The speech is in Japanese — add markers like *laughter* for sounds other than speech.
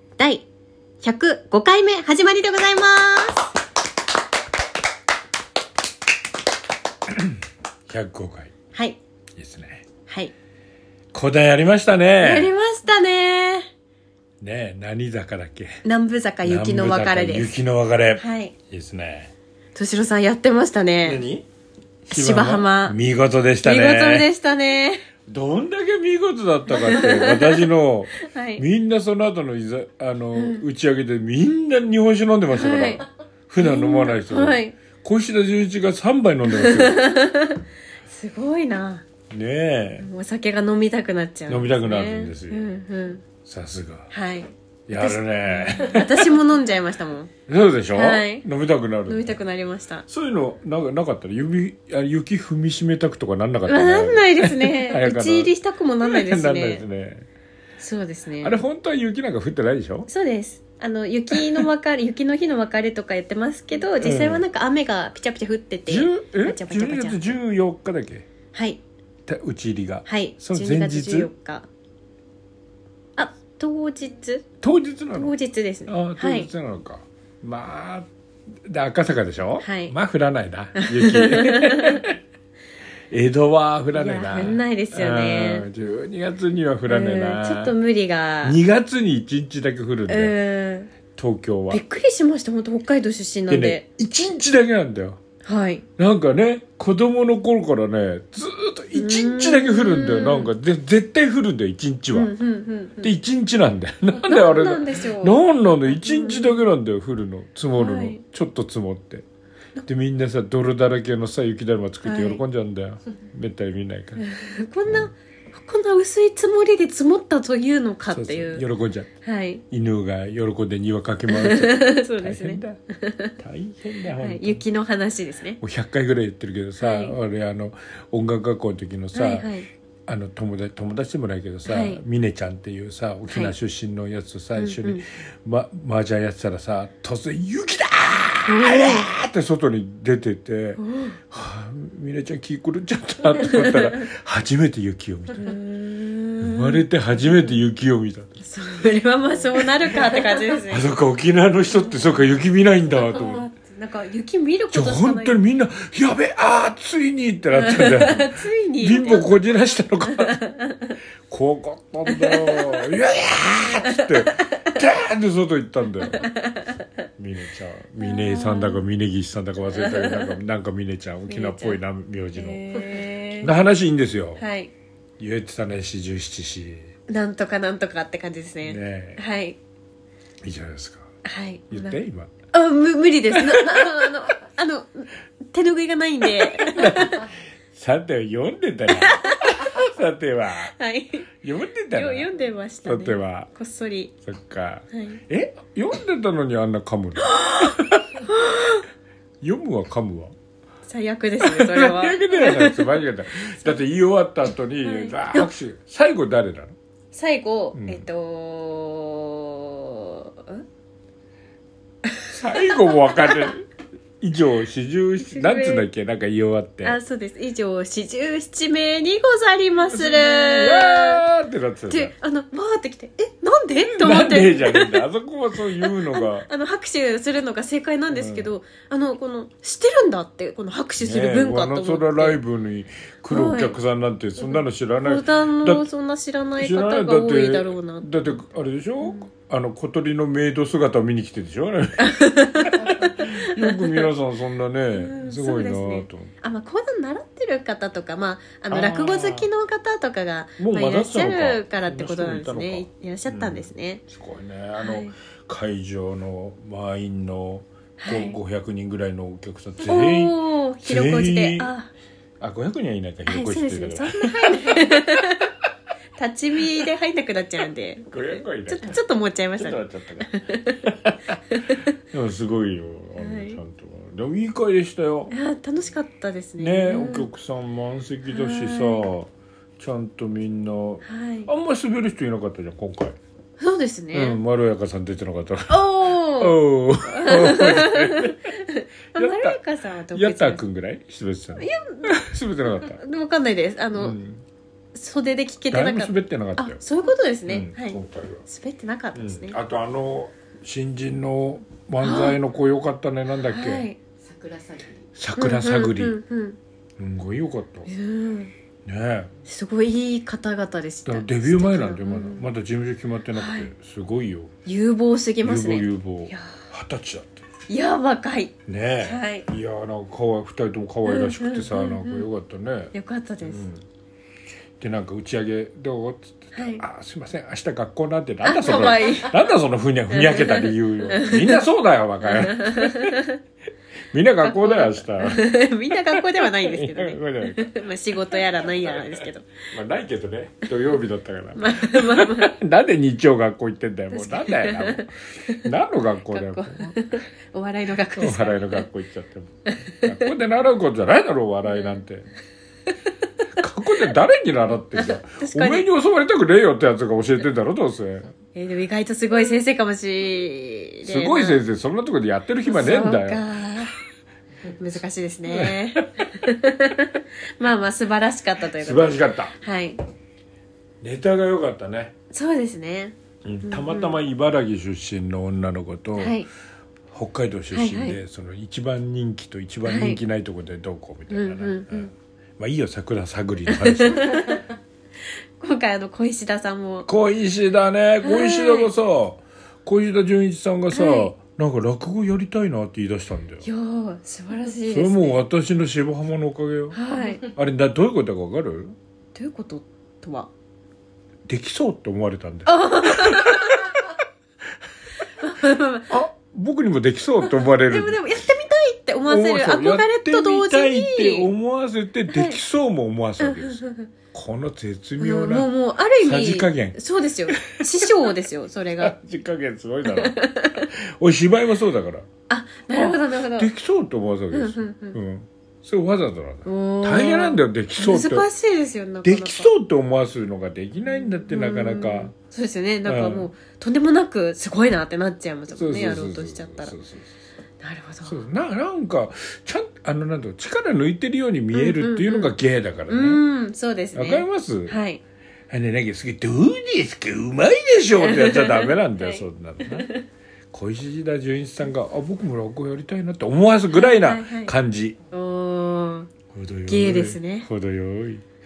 第105回目始まりでございます。 105回いはい。いですねはい。古代やりましたやりねましたね。ね何坂だっけ南部坂雪の別れ南で部坂す。雪の別れ、い、はい。いですね敏郎さんやってましたね。何芝浜見事でした見ね事でしたね。どんだけ見事だったかって私の *laughs* はい。みんなその後のいざあの、打ち上げでみんな日本酒飲んでましたから、はい普段飲まない人、はい小石田純一が3杯飲んでますよ *laughs* ねすごいな。えお酒が飲みたくなっちゃうんですね、飲みたくなるんですようんうん。さすがはい。やるね私も飲んじゃいました *laughs* もん。そうでしょ、はい飲みたくなる飲みたくなりました。そういうのなんかなかったら指あ雪踏みしめたくとかなんなかったなんないですね早。打かなち入りしたくもなんないです *laughs* なんないですね。ねそうですねあ。れ本当は雪なんか降ってないでしょそうです。あの、雪の *laughs* 別れ、雪の日の別れとかやってますけど、実際はなんか雨がピチャピチャ降ってて。 10えバチャバチャバ12チャ月14日だっけはい。た打ち入りがはい。その12前月日14日。あ、当日当日なの当日ですね。ああ当はい日。なのか、まあで赤坂でしょ、はいまあ降らないな *laughs* 雪江戸は降らないないや降んないですよねうん12月には降らないなうんちょっと無理が。 2月に1日だけ降るんだよ、うん。東京はびっくりしました。本当北海道出身なんでで。ね1日だけなんだよはい。なんかね子供の頃からねずーっと1日だけ降るんだようんなんかで絶対降るんだよ1日うんは、うんうんうん。で1日なんだよなんであれななんんですよ。なんだよ1日だけなんだよ降るの積もるの、はいちょっと積もってでみんなさ泥だらけのさ雪だるま作って喜んじゃうんだよ、 *laughs* めったに見ないからこんな、こんな薄い積もりで積もったというのかっていう。そうそう喜んじゃうはい。 *laughs* 犬が喜んで庭かき回してそうで大すね変。だ大変だよ、は本い、当に雪の話ですね。もう100回ぐらい言ってるけどさ、はい俺あの音楽学校の時のさ、はいはい。あの友達友達でもないけどさ、はいミネちゃんっていうさ沖縄出身のやつとさ、い一緒うんうにんま麻雀やってたらさ突然「雪だー!」って外に出てて「はあミネちゃん気狂っちゃった」って思ったら「初めて雪を見た」生まれて初めて雪を見たそれはまあそうなるかって感じですね *laughs* あ。そっか沖縄の人ってそっか雪見ないんだと *laughs* 思って。なんか雪見るこじゃとあしかな本い。当にみんな「やべあーついに!」ってなったんだよついに。貧乏こじらしたのか怖かったんだよ「いやいや!」っつってダーンって外行ったんだよミネちゃんミネさんだかミネギシさんだか忘れたけどなんかなんかミネちゃん沖縄っぽいな名字の。へーな話いいんですよ、はい。言えてたね四十七四なんとかなんとかって感じですね。ねはい。いいじゃないですかはい。言って今あ、む、無理です。ななあの、あの、手拭いがないんで。 *laughs* さて読んでたなさてははい。読んでたよな読んでましたさね。てはこっそり。そっかはい。え読んでたのにあんな噛むの *gasps* 読むは噛むわ最悪ですね、それ *laughs* は。最悪だよなつ間違えただって言い終わった後に、はいわー拍手最後誰なの最後、うんえっと、ん最後も分かる以上四十七なんつうんだっけなんか言い終わってあ、そうです。以上、四十七名にござりまする。うわーってなってたっじゃて、あの、わーってきて、え、なんでと思っんでて。じゃねえんだあそこはそう言うのが *laughs* あの、拍手するのが正解なんですけど、あの、この、してるんだって、この拍手する文化と思って。ねえワノソラライブに来るお客さんなんてそんなの知らない、講談だっのそんな知らない方が多いだろうな。だってあれでしょ、あの小鳥のメイド姿を見に来てで *laughs* しょあれよく皆さんそんなね、んすごいなそうですねと思ってあ、まあ、講談習ってる方とか、まあ、ああの、ー落語好きの方とかが、もうまあ、いらっし混ざゃったのかるからってことなんですそんな人もねいたの。いらっしゃったんですね。すごいねあの、はい会場の満員のごはい500人ぐらいのお客さん全員、おおー、広小路全で。員あ、あ500人はいないかは広い、子そう市でってす言ね。そんうからな入んない。立ち見で入んなくなっちゃうんで。 500はいなちょいっと、ちょっと持っちゃいましちょたっとねな。っちゃった *laughs* からでもすごいよあの、はいちゃんとでもいい会でしたよあー楽しかったですね。ね、うんお客さん満席だしさ、はちゃんとみんなはいあ。んま滑る人いなかったじゃん今回、そうですね。うんまろやかさん出てなかったからおお。おおあまろやかさんはどやったーく *laughs* くんぐらい滑ってたの滑ってなかっわかんないです。あた、の、うん袖で聞けてな誰もかっ滑ってなかったあよ、そういうことですうねん、はい今回は、滑ってなかったですね、うんあとあの新人の漫才の子よかったね、なんだっけ、はい桜詐欺桜探り、うんうんすんごいよかったうんねうんうんえすごいいい方々でしただからデビュー前なんで素敵まだうんまだ事務所決まってなくて、はいすごいよ有望してき有ます望ね有望いや二十歳だってーいや若いねえ、はいいやーなんかかわい二人とも可愛らしくてさ、うんうんうんうんなんかよかったねよかったうです、んでなんか打ち上げどうっつって「はいあすいません明日学校なんてなんだあその可愛いなんだそのふにゃふにゃけた理由よみんなそうだよ *laughs* 若いみんな学校だよ明日みんな学校ではないんですけど学校じゃないかね *laughs* まあ仕事やらないやらですけどまあないけどね土曜日だったからまあまあまあなんで日曜学校行ってんだよもう確なんだよなもう何の学校だよ学お笑いの学校おですから笑いの学校行っちゃっても学校で習うことじゃないだろお笑いなん *laughs* て学校で誰に習ってんだよお確か前にに、教わりたくねえよってやつが教えてんだろどうせえーでも意外とすごい先生かもしれないすごい先生そんなとこでやってる暇ねえんだよそうか難しいですね *laughs* まあまあ素晴らしかったというこ素と晴でらしかったはいネタが良かったねそうですねたまたま茨城出身の女の子とはい北海道出身で、はいはその一番人気と一番人気ないとこでどうこうみたいなね、はいうんうんうんうんまあいいよ桜探りの話 *laughs* 今回あの小石田さんも小石だね小石田がさ、小石田純一さんがさ、はいなんか落語やりたいなって言い出したんだよいやー素晴らしいそでれすもね私の芝浜のおかげよはいどあれだどういうことかわかるういうこととはできそうって思われたんだ *laughs* よあ僕にもできそうって思われでるもでもやってみたいって思わせる憧れと同時やってみたいってに思わせてできそうも思わせるわけですよ、 *laughs* この絶うんも妙うなもうある意さ味じ加減そうですよ師匠ですよ *laughs* それがさじ加減すごいだ *laughs* ろ俺芝居はそうだからあなるほどなるほどできそうと思わせるわけですよ、うんううんそれわざとなんだよ大大変なんだよできそうって難しいですよなかなかできそうって思わせるのができないんだってなかなうかんそうですよねなんかもう、とんでもなくすごいなってなっちゃいますそもうんそうねそうやそろううとしちゃったらそうそうそうなるほそどうななんかちゃんあのなんだろう力抜いてるように見えるっていうのが芸だからね、うんそうですわねかります、はいあのなんかすげえ「どうですかうまいでしょ」ってやっちゃダメなんだよ、はいそんなのね小石田純一さんが「あ僕も落語やりたいな」って思わすぐらいはいなはいはい感じ、おー程よい芸ですね程よい